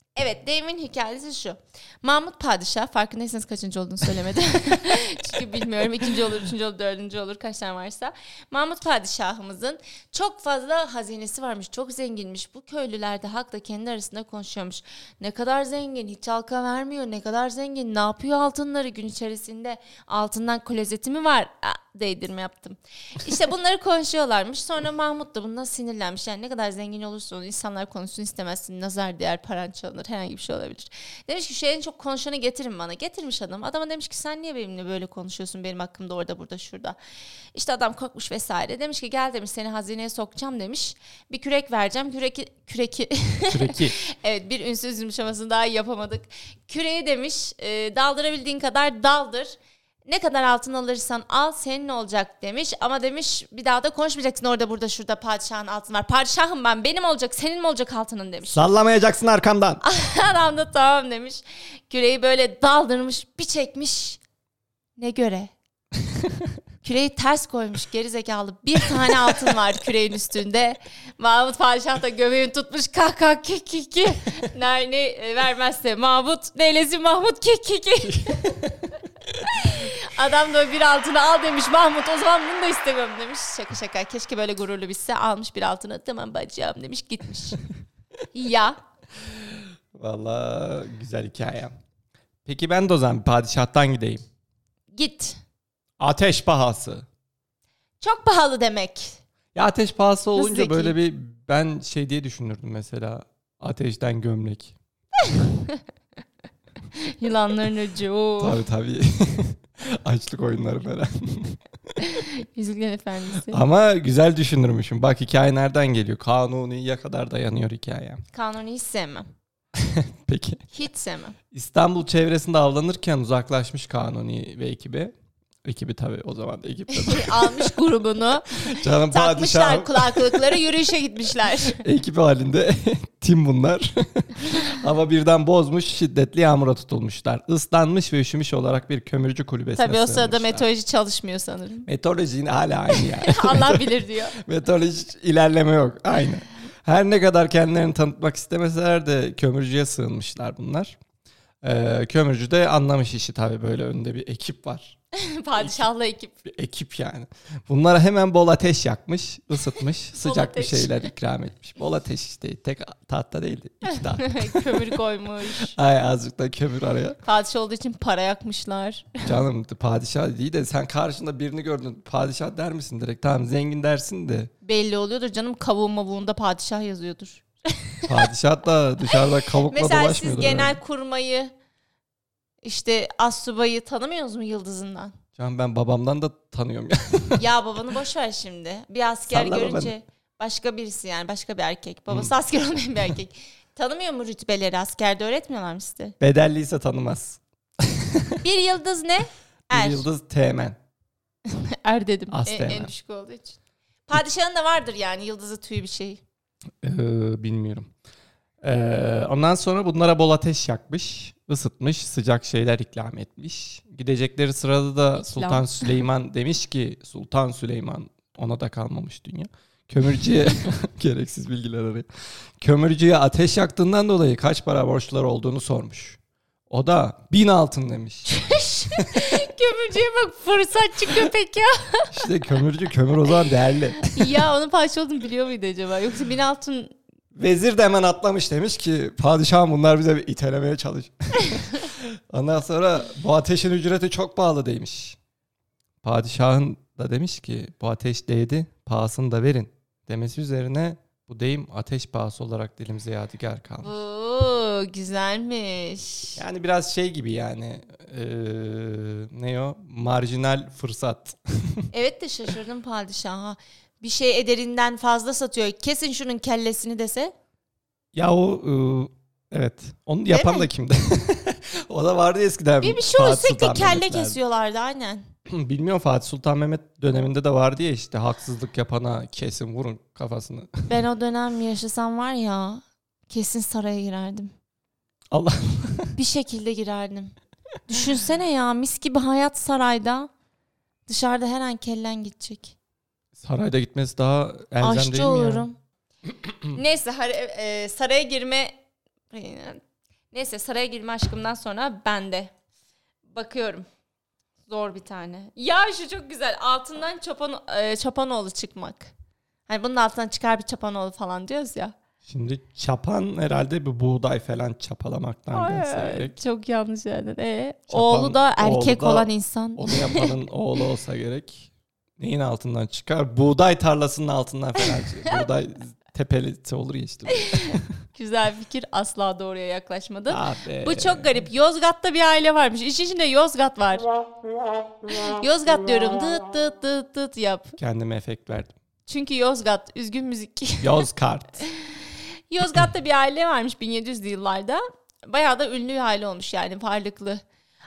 Evet deyimin hikayesi şu. Mahmut Padişah farkındaysanız kaçıncı olduğunu söylemedi. Çünkü bilmiyorum ikinci olur, üçüncü olur, dördüncü olur kaç tane varsa. Mahmut Padişahımızın çok fazla hazinesi varmış, çok zenginmiş. Bu köylüler de halkla kendi arasında konuşuyormuş. Ne kadar zengin, hiç halka vermiyor, ne kadar zengin, ne yapıyor altınları gün içerisinde? Altından klozeti mi var? Aa, değdirme yaptım. İşte bunları konuşuyorlarmış. Sonra Mahmut da bundan sinirlenmiş. Yani ne kadar zengin olursun insanlar konuşsun istemezsin. Nazar değer, paran çalınır. Herhangi bir şey olabilir. Demiş ki şu en çok konuşanı getirin bana. Getirmiş adam. Adama demiş ki sen niye benimle böyle konuşuyorsun benim hakkımda orada burada şurada. İşte adam korkmuş vesaire. Demiş ki gel demiş seni hazineye sokacağım demiş. Bir kürek vereceğim. Küreki, küreki Süreki. Evet bir ünsüz yumuşamasını daha iyi yapamadık. Küreğe demiş e, daldırabildiğin kadar daldır. Ne kadar altın alırsan al senin olacak demiş. Ama demiş bir daha da konuşmayacaksın orada burada şurada padişahın altın var. Padişahım ben benim olacak senin mi olacak altının demiş. Sallamayacaksın arkamdan. Adam da tamam demiş. Küreği böyle daldırmış bir çekmiş. Ne göre? Küreği ters koymuş gerizekalı. Bir tane altın var küreğin üstünde. Mahmut Padişah da göbeğini tutmuş. Kah kah ki ki ki. Nerni e, vermezse Mahmut neylesi Mahmut ki ki ki. Adam da bir altını al demiş Mahmut o zaman bunu da istemiyorum demiş. Şaka şaka keşke böyle gururlu bitse almış bir altını tamam bacağım demiş gitmiş. ya Valla güzel hikaye. Peki ben de o zaman padişahtan gideyim. git. Ateş pahası. Çok pahalı demek. Ya ateş pahası Nasıl olunca zeki? böyle bir ben şey diye düşünürdüm mesela. Ateşten gömlek. Yılanların ucu. Tabii tabii. Açlık oyunları falan. Yüzüklerin Efendisi. Ama güzel düşünürmüşüm. Bak hikaye nereden geliyor? Kanuni'ye kanuna kadar dayanıyor hikaye. Kanuni hiç sevmem. Peki. Hiç sevmem. İstanbul çevresinde avlanırken uzaklaşmış Kanuni ve ekibi. Ekibi tabii o zaman da ekip tabii. Almış grubunu. Canım takmışlar padişahım. kulaklıkları yürüyüşe gitmişler. Ekip halinde tim bunlar. Ama birden bozmuş şiddetli yağmura tutulmuşlar. Islanmış ve üşümüş olarak bir kömürcü kulübesine Tabii o sırada sığınmışlar. meteoroloji çalışmıyor sanırım. Meteoroloji yine hala aynı yani. Allah bilir diyor. Meteoroloji hiç ilerleme yok. Aynı. Her ne kadar kendilerini tanıtmak istemeseler de kömürcüye sığınmışlar bunlar. Ee, kömürcü de anlamış işi tabii böyle önde bir ekip var. Padişahla ekip. bir ekip yani. Bunlara hemen bol ateş yakmış, ısıtmış, sıcak bir ateş. şeyler ikram etmiş. Bol ateş işte tek tahta değildi, iki tahta. Kömür koymuş. Ay azıcık da kömür araya. Padişah olduğu için para yakmışlar. Canım padişah değil de sen karşında birini gördün padişah der misin direkt? Tamam zengin dersin de Belli oluyordur canım kavuğun mavuğunda padişah yazıyordur. padişah da dışarıda kavukla Mesela siz dolaşmıyordur. genel herhalde. kurmayı işte astsubayı tanımıyorsunuz mu yıldızından? Canım ben babamdan da tanıyorum ya. ya babanı boş ver şimdi. Bir asker Salla görünce babanı. Hmm. başka birisi yani başka bir erkek. Babası asker olmayan bir erkek. Tanımıyor mu rütbeleri askerde öğretmiyorlar mı size? Bedelliyse tanımaz. Bir yıldız ne? Er. Bir yıldız teğmen. Er dedim. Az En, teğmen. en düşük olduğu için. Padişahın da vardır yani yıldızı tüy bir şey. Ee, bilmiyorum. Ee, ondan sonra bunlara bol ateş yakmış, ısıtmış, sıcak şeyler ikram etmiş. Gidecekleri sırada da İkram. Sultan Süleyman demiş ki Sultan Süleyman ona da kalmamış dünya. Kömürcüye gereksiz bilgiler arıyor. Kömürcüye ateş yaktığından dolayı kaç para borçları olduğunu sormuş. O da bin altın demiş. Kömürcüye bak fırsatçı köpek ya. İşte kömürcü kömür o zaman değerli. ya onun parça olduğunu biliyor muydu acaba? Yoksa bin altın Vezir de hemen atlamış demiş ki padişahım bunlar bize bir itelemeye çalış. Ondan sonra bu ateşin ücreti çok pahalı demiş. Padişahın da demiş ki bu ateş değdi pahasını da verin demesi üzerine bu deyim ateş pahası olarak dilimize yadigar kalmış. Oo, güzelmiş. Yani biraz şey gibi yani eee, ne o marjinal fırsat. Evet de şaşırdım padişaha. Bir şey ederinden fazla satıyor. Kesin şunun kellesini dese. Ya o eee, evet onu yapan mi? da kimdi? o da vardı eskiden. Bir, bir şey oluyor Fatih sürekli Sultan kelle Mehmetler'de. kesiyorlardı aynen. Bilmiyorum Fatih Sultan Mehmet döneminde de vardı ya işte haksızlık yapana kesin vurun kafasını. Ben o dönem yaşasam var ya kesin saraya girerdim. Allah Bir şekilde girerdim. Düşünsene ya mis gibi hayat sarayda. Dışarıda her an kellen gidecek. sarayda gitmesi daha elzem değil mi Aşçı ya? olurum. Neyse har- e, saraya girme Neyse saraya girme aşkımdan sonra ben de bakıyorum. Zor bir tane. Ya şu çok güzel. Altından çapan e, çapanoğlu çıkmak. Hani bunun altından çıkar bir çapanoğlu falan diyoruz ya. Şimdi çapan herhalde bir buğday falan çapalamaktan Ay, gelse çok yanlış yani. E, Çapan- oğlu da erkek oğlu da- olan insan. Onu yapanın oğlu olsa gerek. Neyin altından çıkar? Buğday tarlasının altından falan. çıkar. buğday tepelisi olur ya işte. Güzel fikir asla doğruya yaklaşmadı. Ah be. Bu çok garip. Yozgat'ta bir aile varmış. İş içinde Yozgat var. Yozgat diyorum. Dıt dıt dıt dıt yap. Kendime efekt verdim. Çünkü Yozgat üzgün müzik. Yoz kart. Yozgat'ta bir aile varmış 1700'lü yıllarda. Bayağı da ünlü bir aile olmuş yani varlıklı.